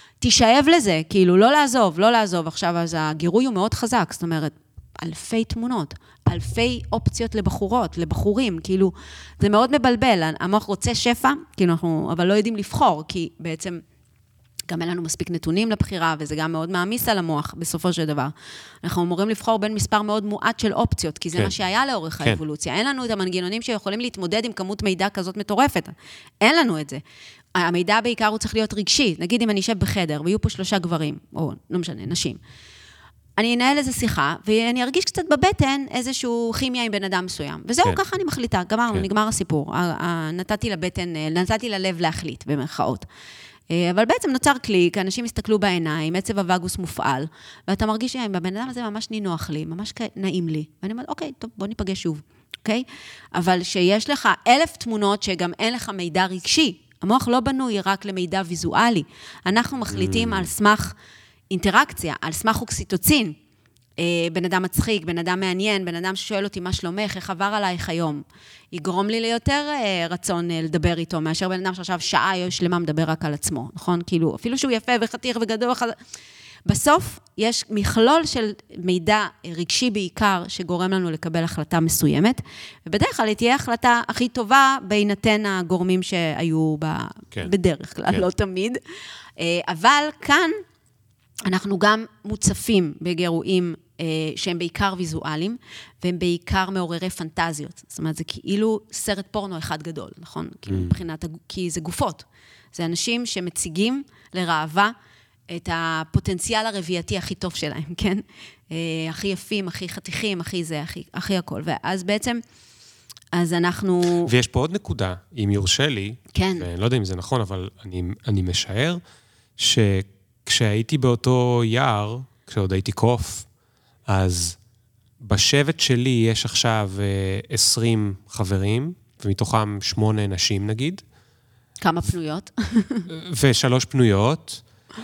תישאב לזה, כאילו, לא לעזוב, לא לעזוב. עכשיו, אז הגירוי הוא מאוד חזק, זאת אומרת, אלפי תמונות, אלפי אופציות לבחורות, לבחורים, כאילו, זה מאוד מבלבל. המוח רוצה שפע, כאילו, אנחנו, אבל לא יודעים לבחור, כי בעצם... גם אין לנו מספיק נתונים לבחירה, וזה גם מאוד מעמיס על המוח בסופו של דבר. אנחנו אמורים לבחור בין מספר מאוד מועט של אופציות, כי זה כן. מה שהיה לאורך כן. האבולוציה. אין לנו את המנגנונים שיכולים להתמודד עם כמות מידע כזאת מטורפת. אין לנו את זה. המידע בעיקר הוא צריך להיות רגשי. נגיד אם אני אשב בחדר ויהיו פה שלושה גברים, או לא משנה, נשים. אני אנהל איזו שיחה, ואני ארגיש קצת בבטן איזושהי כימיה עם בן אדם מסוים. וזהו, כן. ככה אני מחליטה, גמרנו, כן. נגמר הסיפור. נתתי לבטן, נתתי ללב להחליט, במרכאות. אה, אבל בעצם נוצר קליק, אנשים הסתכלו בעיניים, עצב הווגוס מופעל, ואתה מרגיש עם הבן אדם הזה ממש נינוח לי, ממש נעים לי. ואני אומרת, אוקיי, טוב, בוא ניפגש שוב, אוקיי? אבל שיש לך אלף תמונות שגם אין לך מידע רגשי, המוח לא בנוי רק למידע ויזואלי. אנחנו מחליטים mm. על סמך אינטראקציה, על סמך אוקסיטוצין. אה, בן אדם מצחיק, בן אדם מעניין, בן אדם ששואל אותי מה שלומך, איך עבר עלייך היום. יגרום לי ליותר אה, רצון אה, לדבר איתו, מאשר בן אדם שעכשיו שעה שלמה מדבר רק על עצמו, נכון? כאילו, אפילו שהוא יפה וחתיך וגדול. בסוף יש מכלול של מידע רגשי בעיקר, שגורם לנו לקבל החלטה מסוימת, ובדרך כלל היא תהיה החלטה הכי טובה בהינתן הגורמים שהיו ב... כן. בדרך כלל, כן. לא תמיד. אבל כאן אנחנו גם מוצפים בגירויים שהם בעיקר ויזואליים, והם בעיקר מעוררי פנטזיות. זאת אומרת, זה כאילו סרט פורנו אחד גדול, נכון? Mm. כאילו מבחינת, כי זה גופות. זה אנשים שמציגים לראווה את הפוטנציאל הרבייתי הכי טוב שלהם, כן? אה, הכי יפים, הכי חתיכים, הכי זה, הכי, הכי הכל. ואז בעצם, אז אנחנו... ויש פה עוד נקודה, אם יורשה לי, כן. ואני לא יודע אם זה נכון, אבל אני, אני משער, שכשהייתי באותו יער, כשעוד הייתי קוף, אז בשבט שלי יש עכשיו 20 אה, חברים, ומתוכם שמונה נשים נגיד. כמה פנויות? ושלוש פנויות,